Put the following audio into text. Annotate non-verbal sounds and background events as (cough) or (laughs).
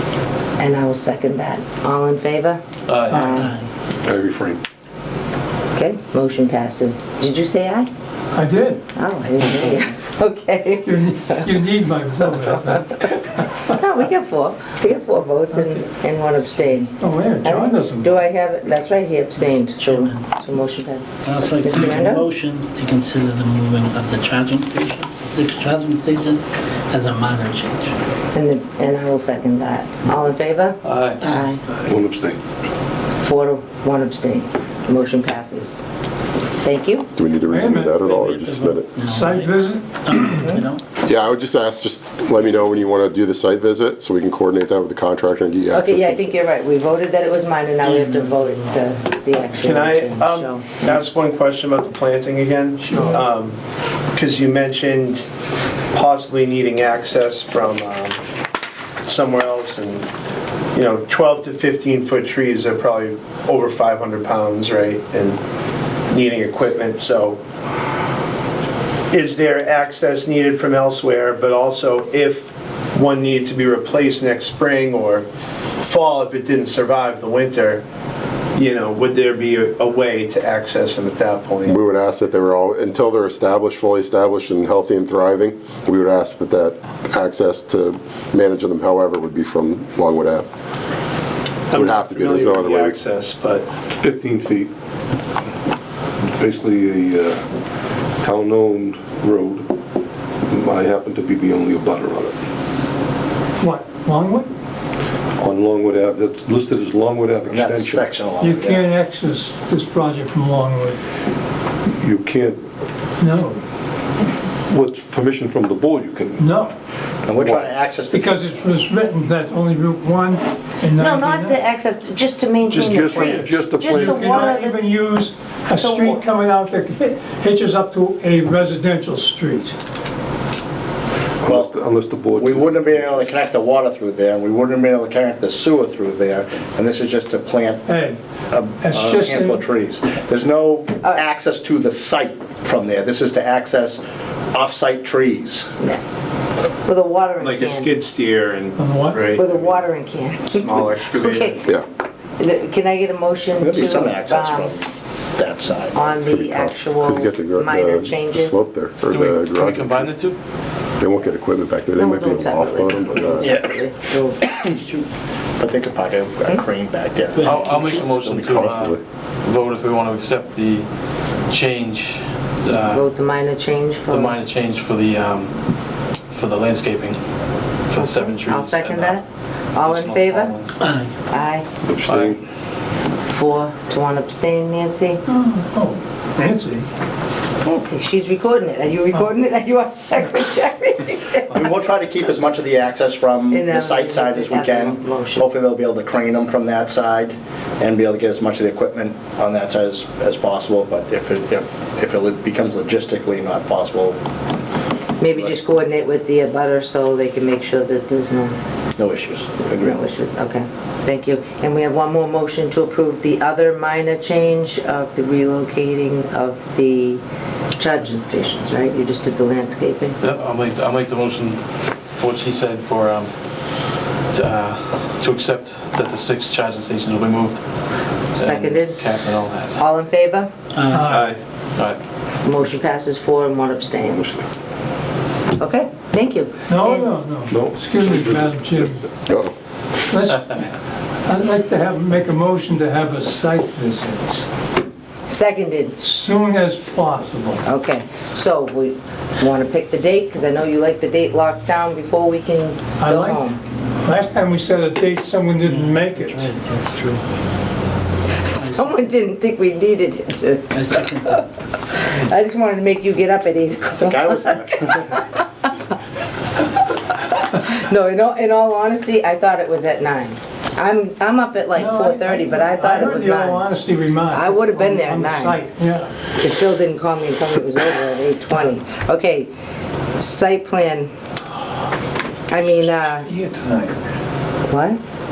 and I will second that. All in favor? Aye. Aye. I refrain. Okay, motion passes. Did you say aye? I did. Oh, I didn't hear you. (laughs) Okay. You need- you need my vote, I think. No, we got four. We got four votes and, and one abstain. Oh, yeah, John doesn't. Do I have, it? that's right, he abstained, so, so motion passed. I'd also like to Mr. make a Rando? motion to consider the moving of the charging station, six charging station, as a minor change. And, the- and I will second that. All in favor? Aye. Aye. One abstain. Four to one abstain. Motion passes. Thank you. Do we need to Wait a review that at minute. all, or just submit it? Site visit? Hmm? Um, You know? Yeah, I would just ask, just let me know when you want to do the site visit, so we can coordinate that with the contractor and get you access. Okay, yeah, I to- think you're right. We voted that it was minor, now we have Mm-hmm. to vote the, the actual Can I change, so. um, ask one question about the planting again? Sure. Because you mentioned possibly needing access from um, somewhere else, and, you know, 12 to 15-foot trees are probably over 500 pounds, right? And needing equipment, so is there access needed from elsewhere? But also, if one needed to be replaced next spring or fall, if it didn't survive the winter, you know, would there be a a way to access them at that point? We would ask that they were all, until they're established, fully established and healthy and thriving, we would ask that that access to managing them however would be from Longwood Ave. I'm would not have to be, there's no familiar other with the way. Access, but, 15 feet. Basically a uh, town-owned road. I happen to be the only abutter on it. What, Longwood? On Longwood Ave, that's listed as Longwood Ave That Extension. section along. You there. can't access this project from Longwood. You can't, No, with permission from the board, you can. no, And we're trying to access the. because it was written that only Route 1 and 99. No, not to access, just to maintain Just- the just- trees. just to You plant- to cannot water even use a street coming out that hitches up to a residential street. Unless the- Unless the board. We wouldn't have been able to connect the water through there, and we wouldn't have been able to connect the sewer through there, and this is just to plant Hey, it's a just, handful in- of trees. There's no Uh, access to the site from there. This is to access off-site trees. the- with a watering like a can. skid steer and, On what? right? With a watering can. Small Okay, excavator. Yeah, can I get a motion There'll be to, some access um, from that side. on it's gonna be the tough. 'cause you get the actual gr- the minor changes? Slope there, or the garage. combine the two? They won't get equipment back there, they No, might be we'll do able it to offload them, but, uh, Yeah, Separately. but they could park a Hmm? a crane back there. I'll, I'll make a motion to uh, Possibly. vote if we want to accept the change, uh, Vote the minor change for... the minor change for the, um, for the landscaping, for the seven trees. I'll second and, uh, that. All in additional small favor? ones. Aye. Aye. abstain. Four to one abstain, Nancy. oh, Nancy. Nancy, she's recording it. Are you recording it? (laughs) Are you our secretary? I mean, we'll try to keep as much of the access from And then the site side as we we'll do can. that motion. Hopefully, they'll be able to crane them from that side and be able to get as much of the equipment on that side as, as possible, but if it, if, if it becomes logistically not possible, Maybe just coordinate with the abutter so they can make sure that there's no, no issues. no issues. Okay, thank you. And we have one more motion to approve the other minor change of the relocating of the charging stations, right? You just did the landscaping? Yep, I'll make, I'll make the motion for what she said for, um, to, uh, to accept that the six charging stations will be moved. and Seconded. Cap and all that. All in favor? Uh, Aye. All right. Motion passes four and one abstain. Obviously. Okay, thank you. No, And- no, no. No. Excuse me, Madam Chairman. uh, Let's, I'd like to have, make a motion to have a site visit Seconded. soon as possible. Okay, so we want to pick the date, because I know you like the date locked down before we can I go liked, home. last time we set a date, someone didn't make it. That's true. (laughs) Someone didn't think we needed it. I second. I just wanted to make you get up at 8 o'clock. I think I was there. No, in all, in all honesty, I thought it was at 9. I'm, I'm up at like No, I- 4:30, but I thought it was I heard the all 9. honesty remark. I would've been there at on the nine. site, Yeah. Because Phil didn't call me and tell me it was over at 8:20. Okay, site plan. I mean, uh, Here tonight. what?